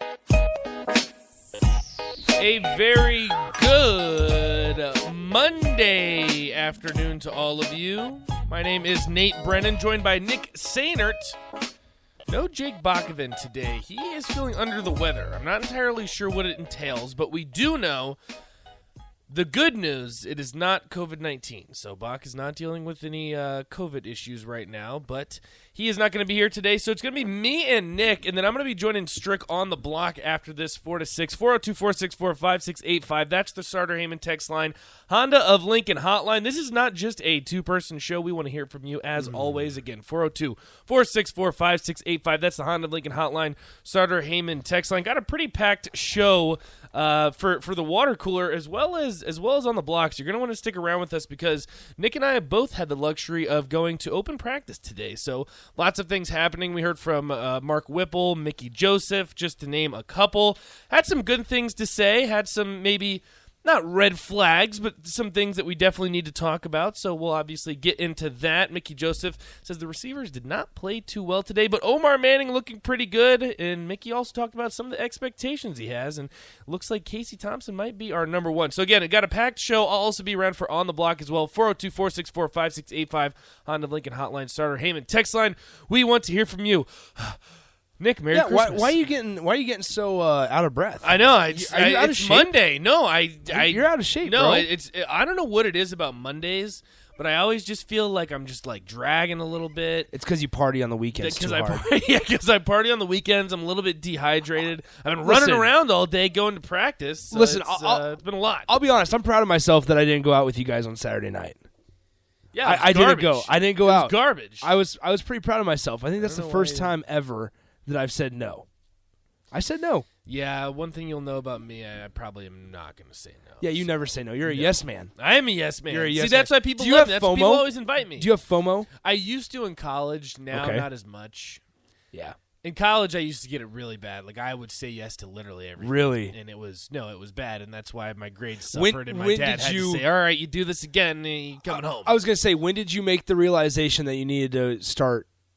A very good Monday afternoon to all of you. My name is Nate Brennan, joined by Nick Sainert. No Jake Bakovin today. He is feeling under the weather. I'm not entirely sure what it entails, but we do know the good news it is not COVID 19. So Bach is not dealing with any uh, COVID issues right now, but he is not going to be here today. So it's going to be me and Nick, and then I'm going to be joining Strick on the block after this 4 to oh 6. 402 464 5685. That's the Starter Heyman text line. Honda of Lincoln hotline. This is not just a two person show. We want to hear from you as always. Again, 402 464 5685. That's the Honda of Lincoln hotline. Starter Heyman text line. Got a pretty packed show uh, for for the water cooler as well as as well as on the blocks. You're gonna want to stick around with us because Nick and I have both had the luxury of going to open practice today. So lots of things happening. We heard from uh, Mark Whipple, Mickey Joseph, just to name a couple. Had some good things to say. Had some maybe. Not red flags, but some things that we definitely need to talk about. So we'll obviously get into that. Mickey Joseph says the receivers did not play too well today, but Omar Manning looking pretty good. And Mickey also talked about some of the expectations he has. And looks like Casey Thompson might be our number one. So again, it got a packed show. I'll also be around for On the Block as well. 402 464 5685 Honda of Lincoln Hotline Starter Heyman text line. We want to hear from you. Nick, Merry Yeah, why, Christmas. why are you getting why are you getting so uh, out of breath? I know. I, just- Are you I- out of it's shape? Monday. No, I, I. you're out of shape, No, bro. it- it's. I don't know what it is about Mondays, but I always just feel like I'm just like dragging a little bit. it's because you party on the weekends too I hard. party, yeah, 'cause I party on the weekends. I'm a little bit dehydrated. I've been running Listen. around all day going to practice. so Listen, it's, I'll- uh, it's been a lot. I'll be honest. I'm proud of myself that I didn't go out with you guys on Saturday night. yeah, I, I it's didn't go. garbage. I didn't go It was out. Garbage. I was I was pretty proud of myself. I think that's know the first why. time ever that I've said no. I said no. yeah, one thing you'll know about me, I, I probably am not going to say no. Yeah, you never say no. You're a yes man. I am a yes man. You're a yes See, that's man. why people Do you love have me. That's FOMO? why people always invite me. Do you have FOMO? I used to in college. Now, Okay. not as much. Yeah. In college, I used to get it really bad. Like I would say yes to literally everything. Really? and it was no, it was bad, and that's why my grades When- suffered. and my when dad did had you- to say, "All right, you do this again, and you coming home." I was gonna say, when did you make the realization that you needed to start